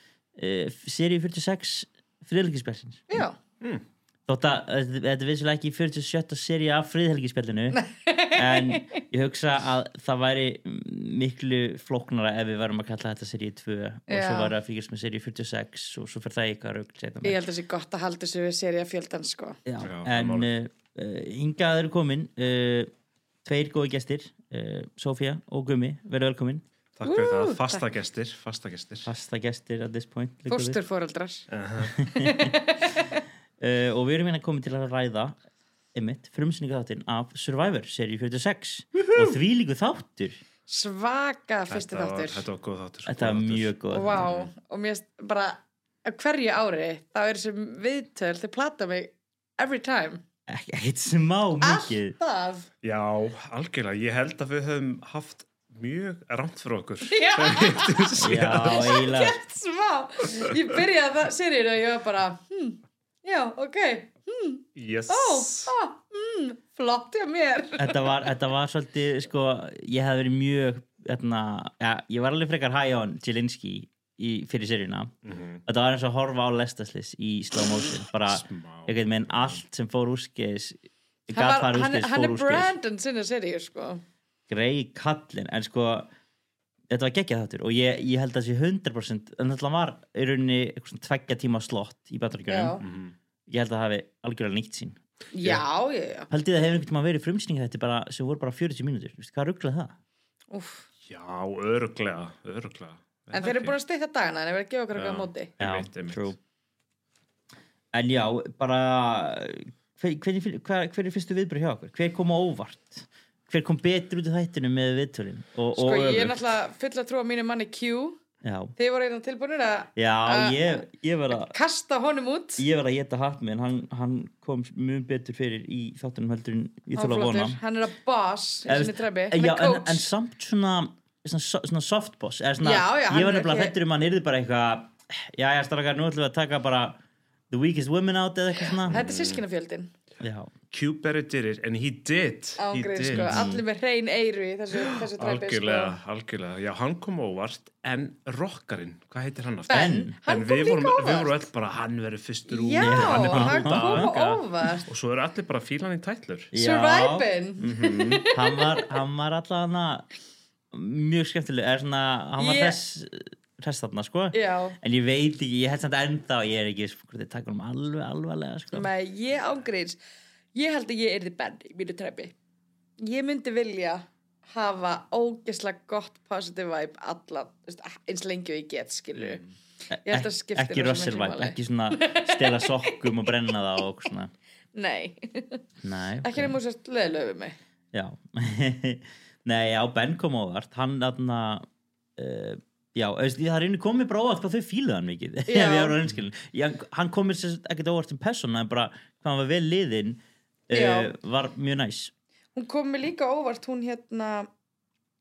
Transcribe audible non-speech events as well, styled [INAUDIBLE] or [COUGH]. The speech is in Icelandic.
uh, Serið 46 friðhelgisbjörnsins Já, Þótt að eh, þetta er vissulega ekki 47. serið af friðhelgisbjörninu En ég hugsa að það væri miklu flóknara ef við varum að kalla þetta serið 2 og svo Já. varum við að fylgjast með serið 46 og svo fyrir það í eitthvað rögl seinna meir. ég held að það sé gott að halda þessu við serið fjöldan sko. Já, Já, það er en uh, málið. uh, hingað eru komin uh, tveir góði gestir uh, Sofía og Gummi, verðu velkomin Takk fyrir Ú, það, takk. fasta gestir, fasta gestir. fasta gestir at this point liggur við. Fórstur fóreldrar. uh, og við erum hérna komin til að ræða einmitt, frumsynningaþáttin af Survivor seríu 46 og því líku þáttur Svaka fyrsti Þetta var- þáttur. Þetta var góð þáttur. þetta er góð þáttur. mjög góð Vá, og mér finnst bara á hverju ári þá er þessi viðtöl, þau plata mig every time. Ek, ekkert smá mikið Alltaf. Já, algjörlega, ég held að við höfum haft mjög rámt fyrir [LAUGHS] okkur. Já, já, eiginlega smá. Ég byrjaði það seriðinu og ég var bara, hm, já, ok, Yes. ó, ó, mm, flott hjá mér. þetta var, þetta var svolítið sko, ég hef verið mjög etna, ja, ég var alveg frekar high on Jelinski í, fyrir seríuna þetta var eins og að horfa á lestaslis í slow motion bara, Smá. einhvern veginn allt sem fór úrskis Hann, gaf var, fara hann, úrskis, hann fór er úrskis Brandon sinna seriðu sko. grei kallin, en sko þetta var geggjað þáttur og ég, ég held að þessi 100% en þetta var í rauninni eitthvað svona tveggja tíma slott í Já, mhm. bandaríkjörnum ég held að það hafi algjörlega nýtt sín já, já, já. held ég að það hefur einhvern tíma verið frumsýninga þetta bara, sem voru bara 40 mínútur, Veistu hvað rugglaði það? Úff. Já, öruglega, öruglega. En þeir eru búin að stýta dagana, þeir verður að gefa okkur eitthvað Já. á móti. Einmitt, einmitt. true. En já, bara hver, hver, hver, hver er fyrstu viðbröð hjá okkur? Hver kom á óvart? Hver kom betur út af þættinu með viðtölin? Og, Sko, og ég er öfugt? náttúrulega full að trúa mínu manni Q. Já, Þið voru eitthvað tilbúinir að já Uh, ég, ég var að kasta honum út. ég var að geta hatt mig en hann, hann kom mjög betur fyrir í þáttunum heldur en ég Hann þóla að flottur. vona Hann er að boss í En- sinni trefbi. en, Hann já, er en, coach. en samt svona svona, so- svona softboss eða svona, Já, já, hann ég var er nefnilega ekki- hættur um að hann yrði bara eitthvað já, já, starfakar, nú ætlum við að taka bara the weakest women out eða eitthvað svona Þetta er sískinafjöldin. já, Q-Berry did it, and he did. He Ángrið, did. sko. Allir með hrein eyru í þessu, þessu trefbi, sko. Algjörlega, algjörlega. Já, hann kom á óvart, en rockarinn, hvað heitir hann aftur? Ben, En- hann en kom við líka vorum, við vorum óvart. öll bara, hann verður fyrstur úr. Já, hann er bara hann út að kom aka. óvart. Og svo eru allir bara fílan í tætlur. Já. Mhm. Surviving. hann var, hann var allavega mjög skemmtileg er svona, hann var Ég- þess þess þarna sko Já. en ég veit ekki, ég held samt ennþá ég er ekki, sko, þetta takum alveg alvarlega sko. Nei, ég ángriðs Ég held að ég er þið benn í mínu trefni Ég myndi vilja hafa ógesla gott positive vibe alla, þú veist, eins lengi og ég get skilu Ég held að skipti ekki rosa miklu rössilvæp, máli. ekki svona stela sokkum og brenna það og svona Nei, Nei, ok. ekki nema þess að leðlega við mig já [LAUGHS] Nei, já, Ben kom óvart hann þarna uh, já, veist, það er einu komið bara óvart hvað þau fíluðu hann mikið [LAUGHS] ef Já. ég er á reynskilin. já, hann komið sér ekkert óvart sem persóna en bara hvað hann var vel liðinn uh, Já. var mjög næs Hún kom mér líka á óvart, hún hérna